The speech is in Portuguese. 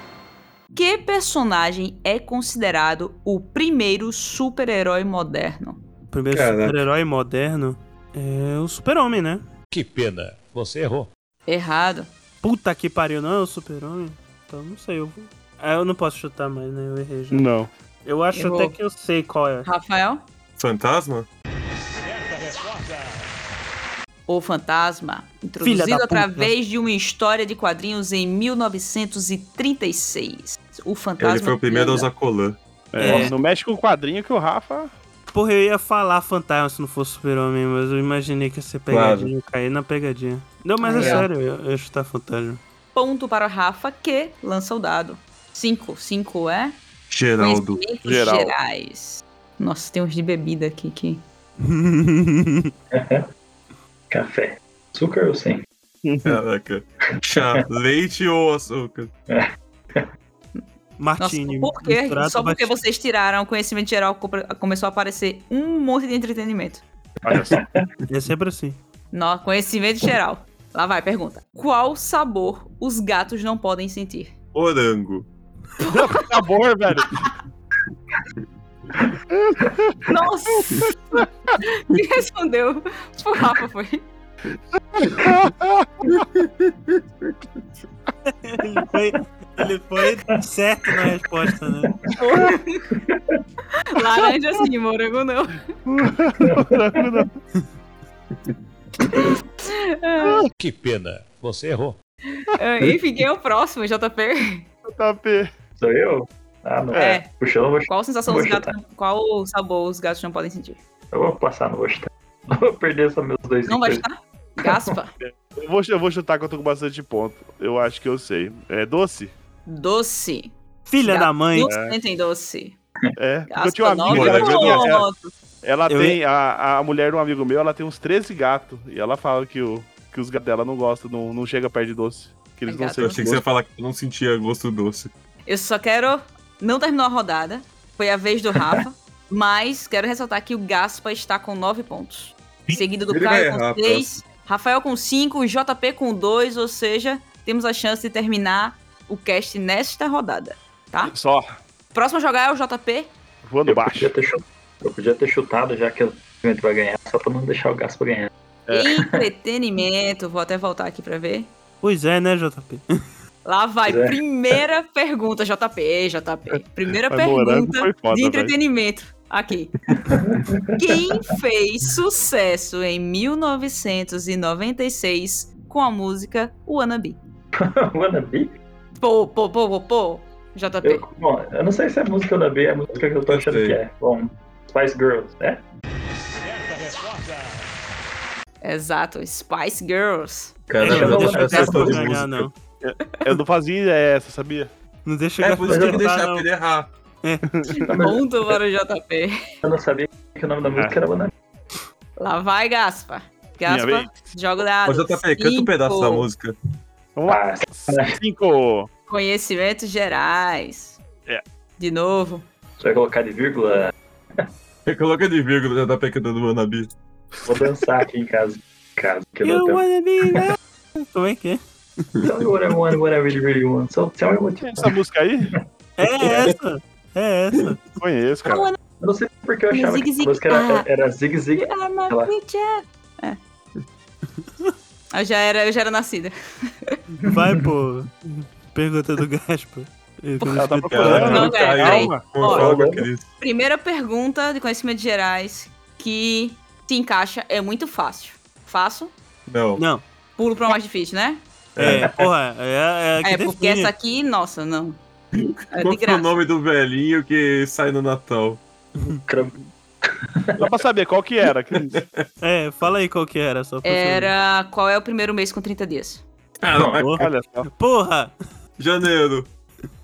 Que personagem é considerado o primeiro super-herói moderno? O Primeiro Caraca. super-herói moderno é o super-homem, né? Que pena, você errou. Errado. Puta que pariu, não é o super-homem? Então não sei, eu vou... Ah, eu não posso chutar mais, né? Eu errei já. Não. Eu acho Errou. até que eu sei qual é. Rafael? Fantasma? O Fantasma, Filha introduzido da através de uma história de quadrinhos em 1936. O Fantasma. Ele foi o primeiro a usar colã. É. É. Não mexe com o quadrinho que o Rafa. Porra, eu ia falar fantasma se não fosse super-homem, mas eu imaginei que ia ser Claro. pegadinha, eu caí na pegadinha. Não, mas é, É. sério, eu eu ia chutar fantasma. Ponto para o Rafa, que lança o dado. Cinco. Cinco é? Geraldo. Conhecimentos Geral. gerais. Nossa, tem uns de bebida aqui que. Café. Açúcar ou sem? Caraca. Chá, leite ou açúcar? Nossa, Martini. por quê? misturado Só porque bastante. vocês tiraram o conhecimento geral, co- começou a aparecer um monte de entretenimento. Olha só. É sempre assim. No, conhecimento geral. Lá vai, pergunta. Qual sabor os gatos não podem sentir? Orango. Sabor, velho. Nossa! Quem respondeu? O Rafa foi. Ele foi, ele foi certo na resposta, né? Laranja sim, morango não. Que pena, você errou. Ah, Enfim, quem é o próximo, JP? JP. Sou eu? Ah, não. É. Puxa, eu não vou chutar. Qual sensação Vou os gatos. Qual sabor os gatos não podem sentir? Eu vou passar, não vou chutar. Eu vou perder só meus dois. Não vai itens. chutar? Gaspa. Eu vou, eu vou chutar que eu tô com bastante ponto. Eu acho que eu sei. É doce? Doce. Filha da mãe. Não sentem doce. É. Porque eu tinha Gaspa, uma amiga, né? nove ela tinha, ela, pontos. ela Eu tem. A, a mulher de um amigo meu, ela tem uns 13 gatos. E ela fala que, o, que os gatos dela não gostam, não, não chega perto de doce. Que eles É não gato. sei Eu o que achei que você ia falar que eu não sentia gosto doce. Eu só quero. Não terminou a rodada. Foi a vez do Rafa. mas quero ressaltar que o Gaspa está com 9 pontos. Seguido do Ele vai Caio errar a com 6, Rafael com 5, JP com 2, ou seja, temos a chance de terminar o cast nesta rodada. tá? Só, Próximo a jogar é o JP. voando Eu baixo. podia, ter chutado, eu podia ter chutado, já que o Cimento vai ganhar, só pra não deixar o gasto pra ganhar. É. Entretenimento. Vou até voltar aqui pra ver. Pois é, né, JP? Lá vai, Pois é. primeira pergunta, JP, JP. Primeira Mas morango pergunta foi foda, né? de velho. entretenimento. Aqui. Quem fez sucesso em 1996 com a música Wannabe? Wannabe? Pô, pô, pô, pô, pô, JP. Eu, bom, eu não sei se é música Wannabe, é a música que eu tô achando Gostei. que é. Bom, Spice Girls, né? Exato, Spice Girls. Cara, Deixa eu eu vou deixar deixar essa essa história de ganhar, música. não. Eu não fazia ideia essa, sabia? Não deixa É, eu por isso que tem que cantar, deixar não. pra ele errar. Ponto para o JP. Eu não sabia que o nome da música era Wannabe. Lá vai, Gaspa. Minha Gaspa, vez. joga o dado. Ô, JP, canta um pedaço da Cinco. música. Vamos lá. Ah, Cinco. Conhecimentos gerais. É. De novo. você vai colocar de vírgula? Você Coloca de vírgula, JP, cantando Manabi. Vou dançar aqui em casa. Em casa, que eu You não tenho. wanna be there? Como é que é? Tell me what I want, what I really, really want. um So tell me what you want. Essa música aí? É essa. É essa. Conheço, cara. Eu não sei porque eu achava que Zig-zig. Ah. a música era, era Zig Zig. Ela- É. Eu já era, eu já era nascida. Vai, pô. Pergunta do Gaspa. Eu Ela tá conheci- procurando. Não, cara, Caio, calma. como Ó. fala com aquele. Primeira pergunta de conhecimentos gerais que se encaixa é muito fácil. Faço, Não. Não. pulo pra mais difícil, né? É, porra, é, é, que É, porque define. essa aqui, nossa, não. É Qual de que é o graça. nome do velhinho que sai no Natal? Cram- Dá pra saber qual que era. que- É, fala aí qual que era, só pra saber. Era qual é o primeiro mês com 30 dias? Ah, Caraca, Porra. Olha só. Porra! janeiro.